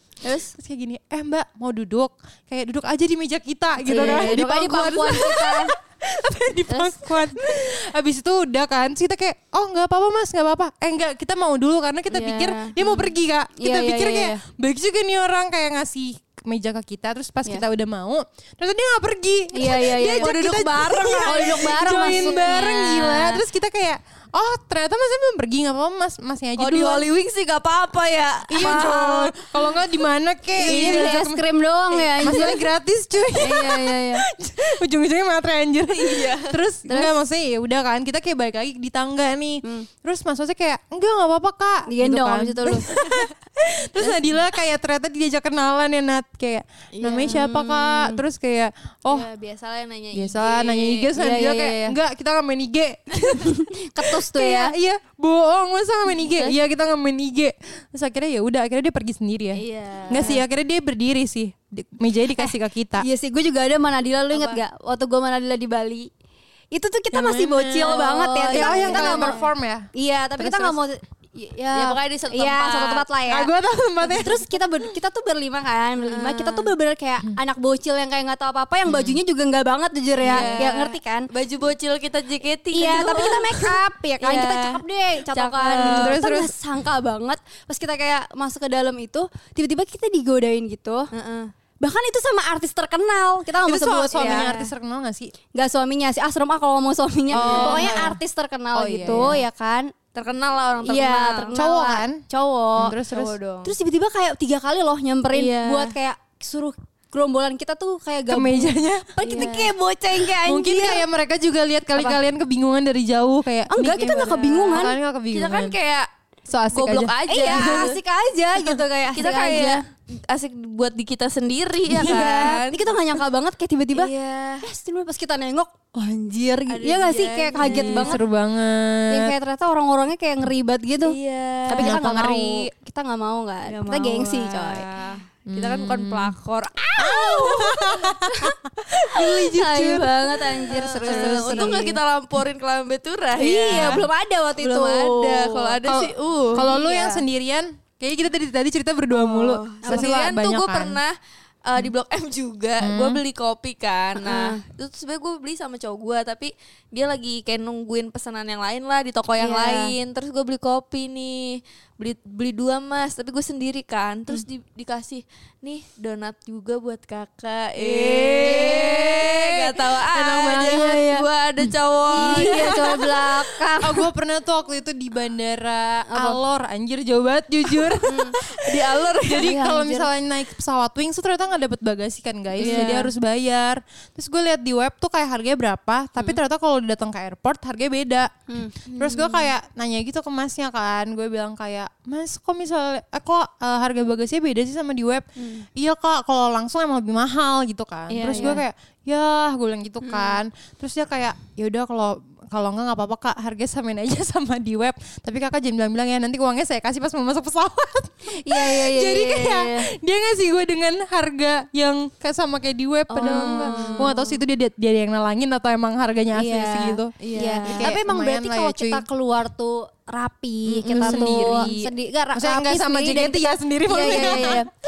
Terus terus kayak gini eh mbak mau duduk kayak duduk aja di meja kita gitu Iya, kan duduk aja di pangkuan kita. di pangkuan habis itu udah kan terus kita kayak oh nggak apa-apa mas nggak apa-apa eh nggak kita mau dulu karena kita Iya. pikir dia mau pergi kak kita Iya, iya, pikir iya, kayak iya. baik juga nih orang kayak ngasih meja ke kita terus pas Iya. kita udah mau terus dia nggak pergi Iya, iya, iya. Dia ajak Mau duduk kita- bareng, Iya, mau duduk bareng join maksudnya. bareng gila terus kita kayak oh ternyata masnya belum pergi nggak apa-apa mas masnya aja Kalau di dulu Holy Wings sih gak apa-apa ya. iya coy kalau nggak di mana kek Iya, beli es krim doang ya. anjir. Masalahnya gratis cuy Iya, iya, iya. Ujung-ujungnya matre anjir Iya Terus, enggak maksudnya ya udah kan Kita kayak balik lagi di tangga nih Terus Mas Oce kayak Enggak gak apa-apa kak Gitu Digendong kan. Hmm. Iya abis itu lu. Terus Nadila kayak ternyata diajak kenalan ya Nat Kayak Iya. namanya siapa kak Hmm. Terus kayak Oh Ya, biasalah yang nanya biasa lah IG. nanya IG Terus Iya, Nadila iya, kayak iya. Enggak kita gak main IG Ketus tuh Kayak ya. iya bohong Masa gak main IG Iya kita gak main IG Terus akhirnya ya udah Akhirnya dia pergi sendiri ya Iya. Enggak sih akhirnya dia berdiri sih Di- Mejanya dikasih ke kita Iya sih, gue juga ada sama Nadila, lu inget gak? Waktu gue sama Nadila di Bali. Itu tuh kita masih bocil banget iya, ya. Oh, Kita, yang kita kalau nggak mau- perform ya Iya, tapi Terus, kita nggak terus. mau Ya, Ya, pokoknya di satu Iya, tempat. satu tempat lah ya. Ah, gue tau tempatnya. Terus kita ber- kita tuh berlima kan, berlima. Kita tuh bener-bener kayak Hmm. anak bocil yang kayak nggak tahu apa-apa, yang bajunya juga nggak banget jujur ya. Ya ngerti kan? Iya. Baju bocil kita JKT. Iya, Aduh. tapi kita make up ya kan. Iya. Kita cakep deh, catokan. Cakep. Terus Terus, kita terus. nggak sangka banget pas kita kayak masuk ke dalam itu, tiba-tiba kita digodain gitu. Heeh. Bahkan itu sama artis terkenal. Kita nggak mau Itu sebut soal ya. suaminya artis terkenal gak sih? Gak suaminya sih, ah serem ah kalau ngomong suaminya. Pokoknya artis terkenal Oh, iya, gitu ya kan. Terkenal lah orang terkenal. Iya, terkenal Cowok lah. kan? Cowok. Hmm, terus, terus. Cowok dong. Terus tiba-tiba kayak tiga kali loh nyamperin Iya. buat kayak suruh gerombolan kita tuh kayak Ke gabung. mejanya. Iya. Padahal kita kayak boceng kayak anjir. Mungkin kayak mereka juga lihat kali kalian kebingungan dari jauh kayak Enggak, "Nih, kita nggak gimana?" kebingungan. Kalian gak Kita kebingungan kan kayak So asik goblok aja, aja. Eh, Iya, asik aja gitu kayak kita asik kayak aja. asik buat di kita sendiri Iya. ya kan. Jadi kita gak nyangka banget kayak tiba-tiba Iya. eh setiap pas kita nengok wah anjir gitu. Iya gak sih kayak kaget Ih, banget. Seru banget Ya, kayak ternyata orang-orangnya kayak ngeribat gitu. Iya. Tapi kita Nyangka nggak mau. ngeri. Kita nggak mau kan. Nggak Kita mau gengsi lah. coy. Kita kan bukan pelakor. Ah, Hai banget anjir seru-seru. untung gak kita lamporin ke Lambe Turah ya. Iya, belum ada waktu itu. Belum ada. Kalau ada Kalau- sih uh. Kalau lu iya. yang sendirian Kayaknya kita tadi, tadi cerita berdua mulu Sendirian Sendirian tuh gue kan. pernah uh, Hmm. di Blok M juga, gue beli kopi kan. Nah, itu tuh sebenarnya gue beli sama cowok gue, tapi dia lagi kayak nungguin pesanan yang lain lah di toko yang Iya. lain. Terus gue beli kopi nih, beli beli dua mas, tapi gue sendiri kan. Hmm. Terus di- dikasih nih donat juga buat kakak. Eh, gak tahu aja. Gue ada cowok. ya? Iya, coba belakang. Oh gue pernah tuh waktu itu di bandara Alor Anjir jauh banget jujur Di Alor Jadi Iya, kalau anjir. Iya. misalnya naik pesawat wings tuh ternyata gak dapet bagasi kan guys Jadi harus bayar Terus gue lihat di web tuh kayak harganya berapa Tapi Hmm. ternyata kalau datang ke airport harganya beda Terus gue kayak nanya gitu ke masnya kan Gue bilang kayak Mas kok misalnya eh, Kok eh, harga bagasinya beda sih sama di web Iya kak kalau langsung emang lebih mahal gitu kan Hmm. Iya, Hmm. Terus gue iya. kayak ya gue bilang gitu kan terus dia kayak ya udah kalau kalau enggak nggak apa-apa kak harganya samain aja sama di web tapi kakak jangan bilang-bilang ya nanti uangnya saya kasih pas mau masuk pesawat Iya, iya, iya. jadi iya, kayak iya. dia ngasih gue dengan harga yang kayak sama kayak di web padahal Oh. enggak gue gak tahu sih itu dia dia yang nalangin atau emang harganya asli gitu. Iya, segitu Iya. Jadi kayak Tapi emang lumayan berarti lah kalau ya, cuy. kita keluar tuh rapi, kita tuh sendiri. sendiri enggak Maksudnya nggak sama JKT ya, sendiri Iya, maksudnya. iya, iya, iya.